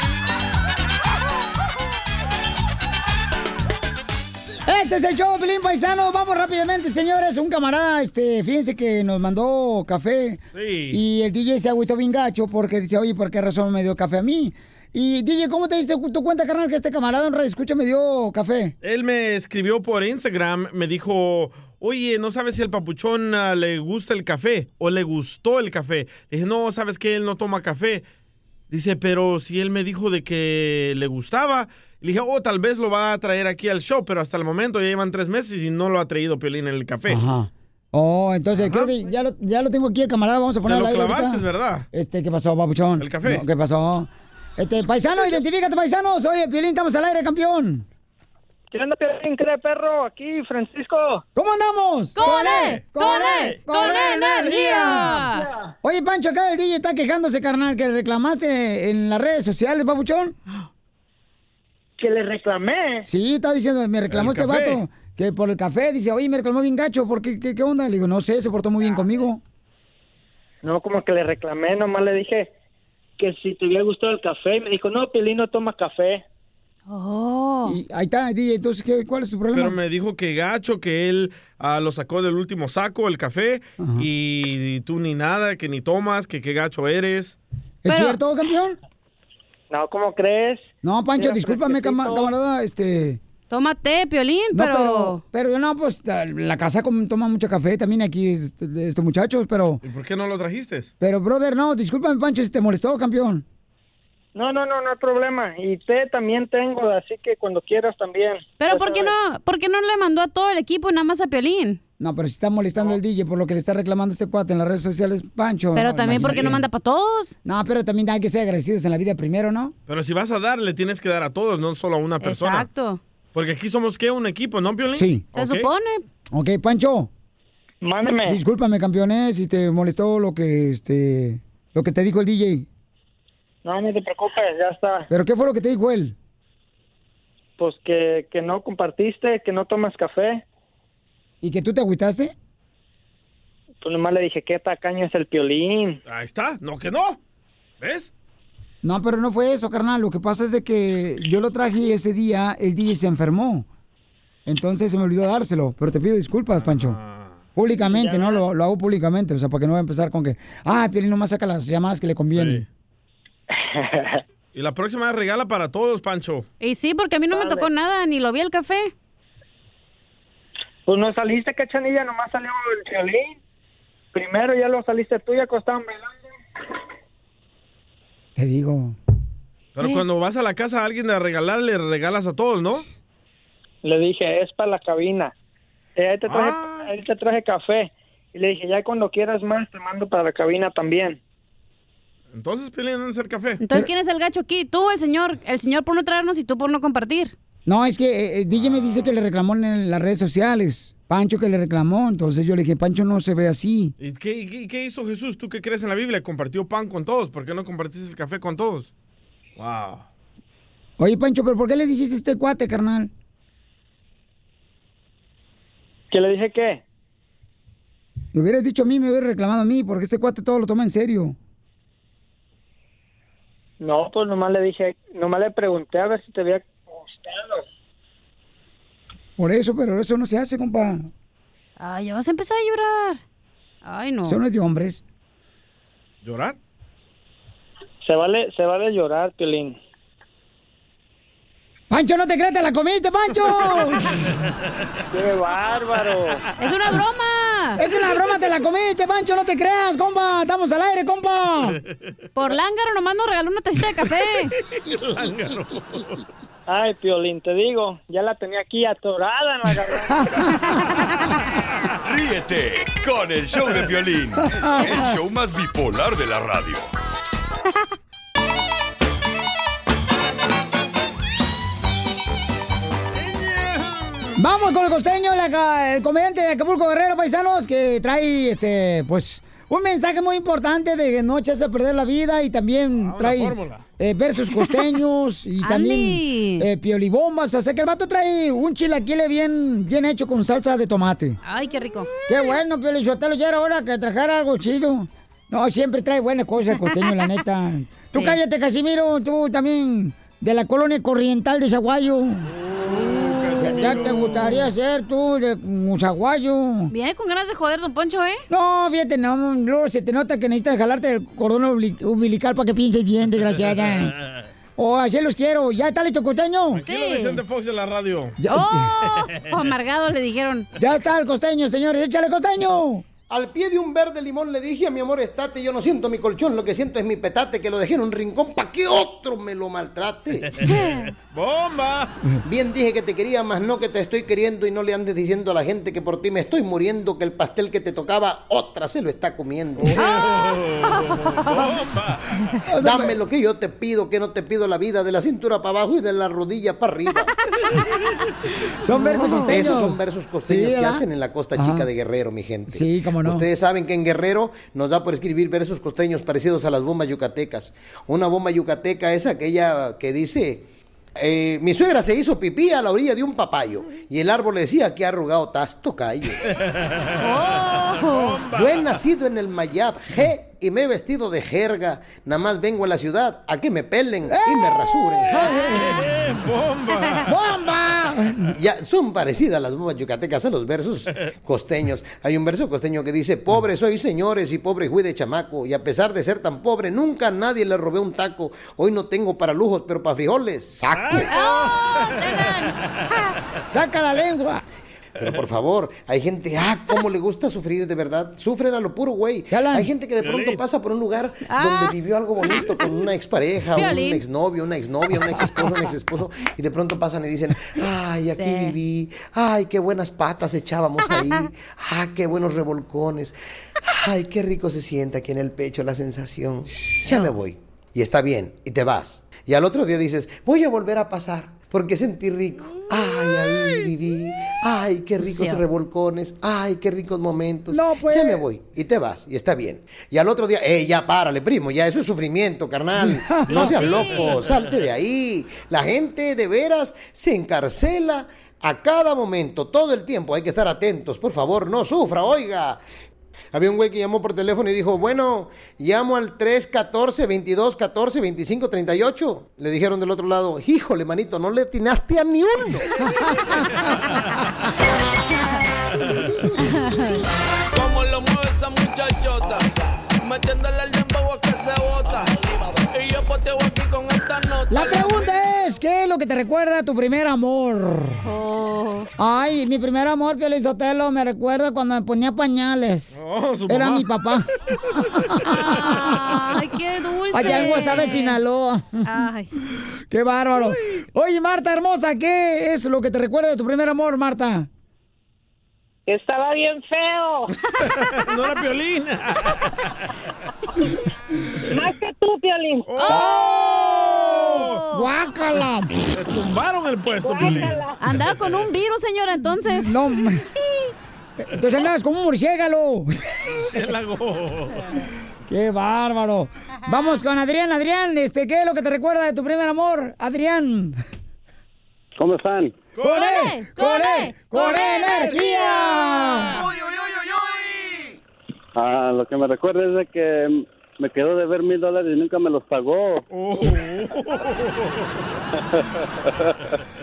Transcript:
Este es el show, Pelín Paisano. Vamos rápidamente, señores. Un camarada, este, fíjense que nos mandó café. Sí. Y el DJ se agüitó bien gacho porque dice, oye, ¿por qué razón me dio café a mí? Y DJ, ¿cómo te diste cu- tu cuenta, carnal, que este camarada en Radio Escucha me dio café? Él me escribió por Instagram, me dijo, oye, no sabes si el papuchón ah, le gusta el café o le gustó el café. Le dije, no, sabes que él no toma café. Dice, pero si él me dijo de que le gustaba, le dije, oh, tal vez lo va a traer aquí al show, pero hasta el momento ya llevan tres meses y no lo ha traído Piolín el café. Ajá. Oh, entonces creo que ya lo, ya lo tengo aquí el camarada. Vamos a Te ponerlo lo al aire clavaste, ahorita. ¿verdad? Este, ¿qué pasó, papuchón? Ah. El café. No, ¿Qué pasó? Este, paisano, identifícate, paisanos. Oye, Piolín, estamos al aire, campeón. ¿Qué onda, Piolín? ¿Qué de perro? Aquí, Francisco. ¿Cómo andamos? E, ¡Corre! ¡Corre! ¡Corre! ¡Corre energía! energía! Oye, Pancho, acá el DJ está quejándose, carnal, que reclamaste en las redes sociales, papuchón. Que le reclamé. Sí, está diciendo, me reclamó El este café. vato, que por el café, dice, oye, me reclamó bien gacho, ¿por qué, qué, qué onda? Le digo, no sé, se portó muy bien conmigo. No, como que le reclamé, nomás le dije que si te hubiera gustado el café. Y me dijo, no, Piolín no toma café. Oh. Y ahí está, DJ, entonces, ¿qué, ¿cuál es tu Pero problema? me dijo que gacho, que él ah, lo sacó del último saco, el café, y tú ni nada, que ni tomas, que qué gacho eres. ¿Es Pero- cierto, campeón? No, ¿cómo crees? No, Pancho, Mira, discúlpame, cama- Francisquito. camarada, este... Tómate, Piolín, No, pero... pero... Pero yo no, pues, la casa com- toma mucho café también aquí, este- estos muchachos, pero... ¿Y por qué no lo trajiste? Pero, brother, no, discúlpame, Pancho, si te molestó, campeón. No, no, no, no hay problema. Y té también tengo, así que cuando quieras también. ¿Pero Ya por qué, sabes. no, por qué no le mandó a todo el equipo y nada más a Piolín? No, pero si está molestando el DJ por lo que le está reclamando este cuate en las redes sociales, Pancho. Pero también porque no manda imagínate. para todos. No, pero también hay que ser agradecidos en la vida primero, ¿no? Pero si vas a dar, le tienes que dar a todos, no solo a una persona. Exacto. Porque aquí somos, ¿qué? ¿Un equipo, no, Piolín? Sí. Se Ok. supone. Ok, Pancho, Mándeme. discúlpame, campeones, si te molestó lo que, este, lo que te dijo el DJ. No, no te preocupes, ya está. ¿Pero qué fue lo que te dijo él? Pues que, que no compartiste, que no tomas café. ¿Y que tú te agüitaste? Pues nomás le dije, qué tacaño es el Piolín. Ahí está. No, que no. ¿Ves? No, pero no fue eso, carnal. Lo que pasa es de que yo lo traje y ese día el DJ se enfermó. Entonces se me olvidó dárselo. Pero te pido disculpas, Pancho. Públicamente, ¿no? Lo, lo hago públicamente. O sea, para que no va a empezar con que... Ah, Piolín nomás saca las llamadas que le convienen. Sí. Y la próxima regala para todos, Pancho. Y sí, porque a mí no me tocó nada, ni lo vi el café. Pues no saliste, cachanilla, nomás salió el Piolín. Primero ya lo saliste tú y acostaban bailando. Te digo. Pero Eh. cuando vas a la casa a alguien a regalar, le regalas a todos, ¿no? Le dije, es para la cabina. Eh, ahí, te traje, Ah. ahí te traje café. Y le dije, ya cuando quieras más, te mando para la cabina también. Entonces, Piolín, ¿dónde es el café? Eh, Entonces, ¿quién es el gacho aquí? Tú, el señor. El señor por no traernos y tú por no compartir. No, es que eh, eh, DJ me dice que le reclamó en las redes sociales. Pancho que le reclamó, entonces yo le dije, Pancho no se ve así. ¿Y qué, qué- qué hizo Jesús? ¿Tú qué crees en la Biblia? Compartió pan con todos. ¿Por qué no compartiste el café con todos? Wow. Oye, Pancho, ¿pero por qué le dijiste a este cuate, carnal? ¿Que le dije qué? Me hubieras dicho a mí, me hubieras reclamado a mí, porque este cuate todo lo toma en serio. No, pues nomás le dije, nomás le pregunté a ver si te había gustado. Por eso, pero eso no se hace, compa. Ay, ya vas a empezar a llorar. Ay, no. Eso no es de hombres. ¿Llorar? Se vale, se vale llorar, Piolín. ¡Pancho, no te creas, te la comiste, Pancho! ¡Qué bárbaro! ¡Es una broma! ¡Es una broma, te la comiste, Pancho! ¡No te creas, compa! ¡Estamos al aire, compa! Por lángaro nomás nos regaló una tacita de café. Ay, Piolín, te digo, ya la tenía aquí atorada en la garganta. Ríete con el show de Piolín, el show más bipolar de la radio. Vamos con el costeño, el, aca- el comediante de Acapulco Guerrero, paisanos, que trae, este, pues, un mensaje muy importante de que no echarse a perder la vida y también trae fórmula. eh, versos costeños y también eh, piolibombas. O sea que el vato trae un chilaquile bien, bien hecho con salsa de tomate. Ay, qué rico. Qué bueno, Piolichotelo, ya era hora que trajera algo chido. No, siempre trae buenas cosas el costeño, la neta. Tú Sí. cállate, Casimiro, tú también, de la colonia corriental de Zaguayo. Uh, Ya- Ya te gustaría ser tú de Musaguayo. Viene con ganas de joder, don Poncho, ¿eh? No, fíjate, no, luego se te nota que necesitas jalarte el cordón ubli- umbilical para que pienses bien, desgraciada. O así los quiero. ¿Ya está listo, costeño? ¿Qué lo Vicente Fox en la radio? Ya- amargado le dijeron. Ya está el costeño, señores. Échale, costeño. Al pie de un verde limón le dije a mi amor, estate, yo no siento mi colchón, lo que siento es mi petate, que lo dejé en un rincón para que otro me lo maltrate. ¡Bomba! Bien dije que te quería, más no que te estoy queriendo y no le andes diciendo a la gente que por ti me estoy muriendo, que el pastel que te tocaba, otra se lo está comiendo. Dame lo que yo te pido, que no te pido la vida, de la cintura para abajo y de la rodilla para arriba. Son versos costeños. Esos son versos costeños Sí, que ¿verdad? hacen en la costa Ajá. chica de Guerrero, mi gente. Sí, cómo no. Ustedes saben que en Guerrero nos da por escribir versos costeños parecidos a las bombas yucatecas. Una bomba yucateca es aquella que dice, eh, mi suegra se hizo pipí a la orilla de un papayo y el árbol le decía que arrugado tas tocayo. ¡Oh! Yo he nacido en el Mayab, je, y me he vestido de jerga. Nada más vengo a la ciudad a que me pelen y me rasuren. Ja. ¡Eh, bomba! ¡Bomba! Ya son parecidas las bombas yucatecas a los versos costeños. Hay un verso costeño que dice, pobre soy señores y pobre fui de chamaco, y a pesar de ser tan pobre, nunca a nadie le robé un taco. Hoy no tengo para lujos, pero para frijoles, saco. ¡Saca la lengua! Pero por favor, hay gente, ah, cómo le gusta sufrir de verdad. Sufren a lo puro, güey. Jalan. Hay gente que de pronto pasa por un lugar donde vivió algo bonito con una expareja, un Ah. Violín. exnovio, una exnovia, un exesposo, un exesposo, y de pronto pasan y dicen, ay, aquí Sí. viví, ay, qué buenas patas echábamos ahí, ah, qué buenos revolcones, ay, qué rico se siente aquí en el pecho la sensación. Ya me voy. Y está bien, y te vas. Y al otro día dices, voy a volver a pasar, porque sentí rico. Ay, ahí viví. Ay, qué ricos Sí. revolcones. Ay, qué ricos momentos. No, pues. Ya me voy. Y te vas, y está bien. Y al otro día, eh, ya párale, primo, ya eso es sufrimiento, carnal. No seas Sí. loco, salte de ahí. La gente de veras se encarcela a cada momento, todo el tiempo. Hay que estar atentos, por favor, no sufra, oiga. Había un güey que llamó por teléfono y dijo, bueno, llamo al 314 22 14 25 38. Le dijeron del otro lado, híjole, manito, no le atinaste a ni uno. Como lo mueve esa muchachota Metiéndole el dembow a que se bota Y yo poteo aquí con esta nota La pregunta es, ¿qué es lo que te recuerda a tu primer amor? Oh. Ay, mi primer amor, Piolín Sotelo, me recuerda cuando me ponía pañales. Oh, su Era mamá. mi papá. ¡Ay, qué dulce! Allá en Guasave, Sinaloa. Ay. ¡Qué bárbaro! Oye, Marta hermosa, ¿qué es lo que te recuerda de tu primer amor, Marta? Estaba bien feo. ¡No era Piolín! Más que tú, Piolín. ¡Oh! puesto. ¡Guácala! Le tumbaron el puesto, Piolín. Andaba con un virus, señora, entonces. No. Entonces andabas como un murciélago. ¡Qué bárbaro! Vamos con Adrián, Adrián, este, ¿qué es lo que te recuerda de tu primer amor, Adrián? ¿Cómo están? ¡Con él! ¡Con él! ¡Con E energía! Ah, lo que me recuerda es de que me quedó de ver mil dólares y nunca me los pagó.